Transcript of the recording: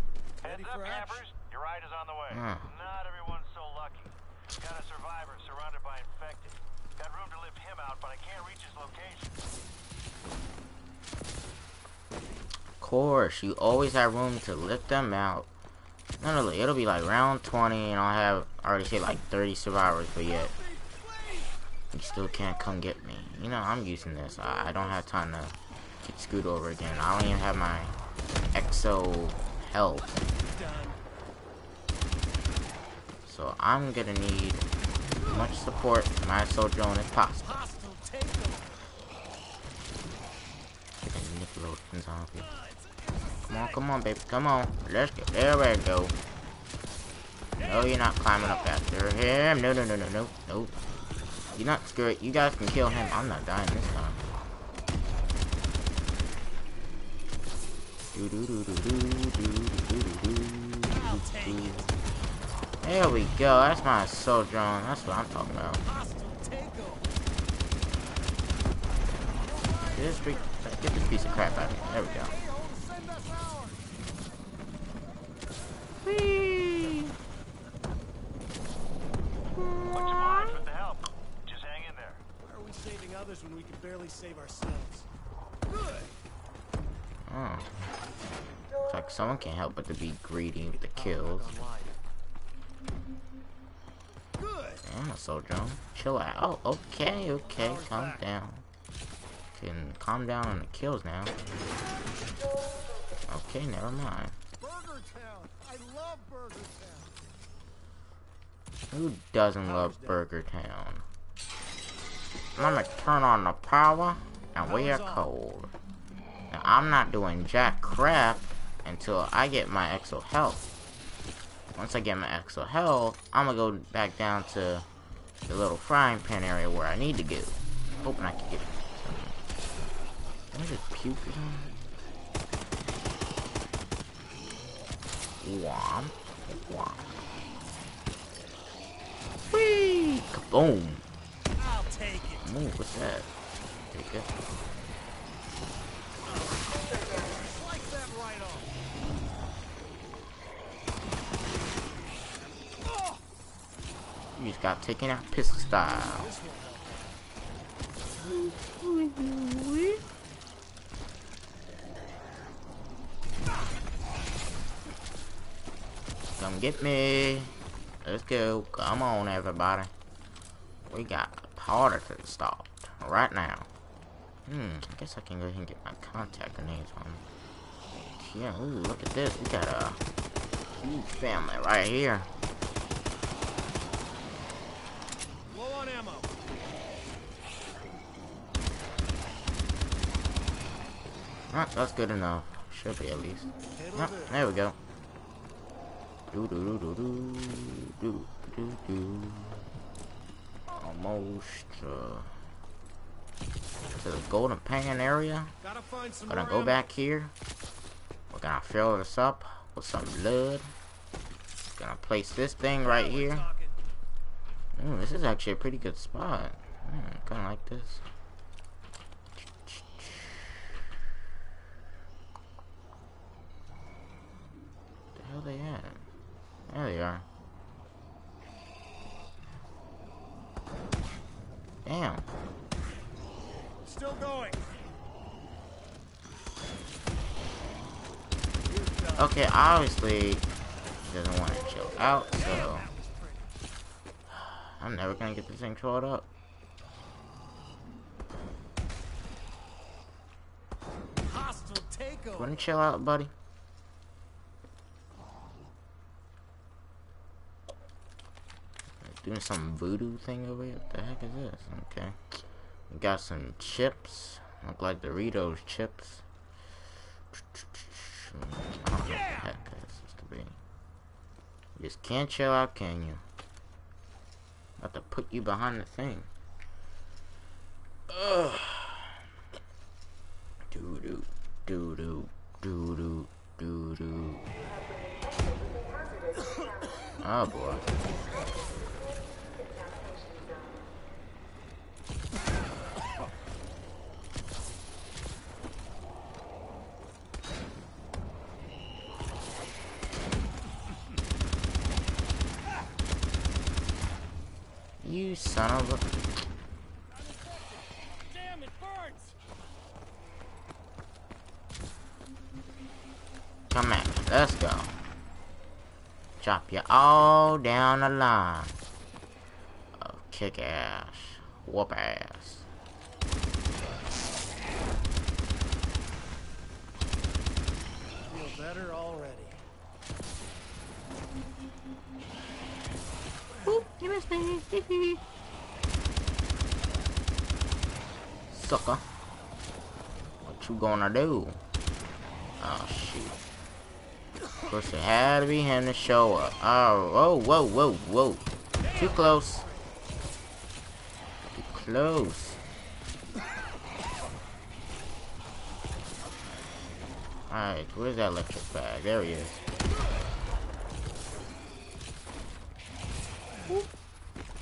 Ready Heads up, for action? campers. Your ride is on the way. Ah. Not everyone's so lucky. Got a survivor surrounded by infected. Got room to lift him out, but I can't reach his location. Of course, you always have room to lift them out. No, it'll be like round 20 and I'll have already hit like 30 survivors, but yet you still can't come get me. You know, I'm using this. I, I don't have time to get screwed over again. I don't even have my exo health. So I'm gonna need much support from my exo drone as possible. zombie. Come on, come on, baby, come on. Let's get there. We go. No, you're not climbing up after him. No, no, no, no, no, no. You're not scared. You guys can kill him. I'm not dying this time. There we go. That's my soul drone. That's what I'm talking about. Just Get this, get this piece of crap out of here. There we go. Hey, hold, send us ours. Whee! Much obliged with the help. Just hang in there. Why are we saving others when we can barely save ourselves? Good. Oh. Looks like someone can't help but to be greedy with the kills. Good. Damn, a soul. Chill out. Oh, okay, okay. Calm down. Can calm down on the kills now. Okay, never mind. Burger Town. I love Burger Town. Who doesn't love Burger Town? I'm gonna turn on the power and we are cold. Now, I'm not doing jack crap until I get my exo health. Once I get my exo health, I'm gonna go back down to the little frying pan area where I need to go. Hoping I can get I just puke or something? Womp. Womp. Whee! Kaboom! I'll take it. Ooh, what's that? Take it. Slice that right off. You just got taken out pistol style. this will help. Come get me. Let's go. Come on, everybody. We got a powder to start right now. Hmm, I guess I can go ahead and get my contact grenades on. Yeah, ooh, look at this. We got a huge family right here. Low on ammo. Alright, that's good enough. Should be at least. Do. there we go. Do do do do do do do do. Almost uh, to the golden pan area. Gotta find some Gonna go back here. We're gonna fill this up with some blood. Gonna place this thing right here. Ooh, this is actually a pretty good spot. Hmm, kinda like this. Hell they at? There they are. Damn. Still going. Okay, obviously, he doesn't want to chill out, so... I'm never gonna get this thing trolled up. Wanna chill out, buddy? Doing some voodoo thing over here? What the heck is this? Okay. We got some chips. Look like Doritos chips. What the heck supposed to be. You just can't chill out, can you? About to put you behind the thing. Ugh. Doo doo doo doo doo doo doo doo. Oh boy. You son of a. Damn, it burns. Come at me. Let's go. Chop you all down the line. Oh, kick ass. Whoop ass. Feel better already. You missed me. Sucker. What you gonna do? Oh, shoot. Of course, it had to be him to show up. Oh, whoa, whoa, whoa, whoa. Too close. Too close. Alright, where's that electric bag? There he is.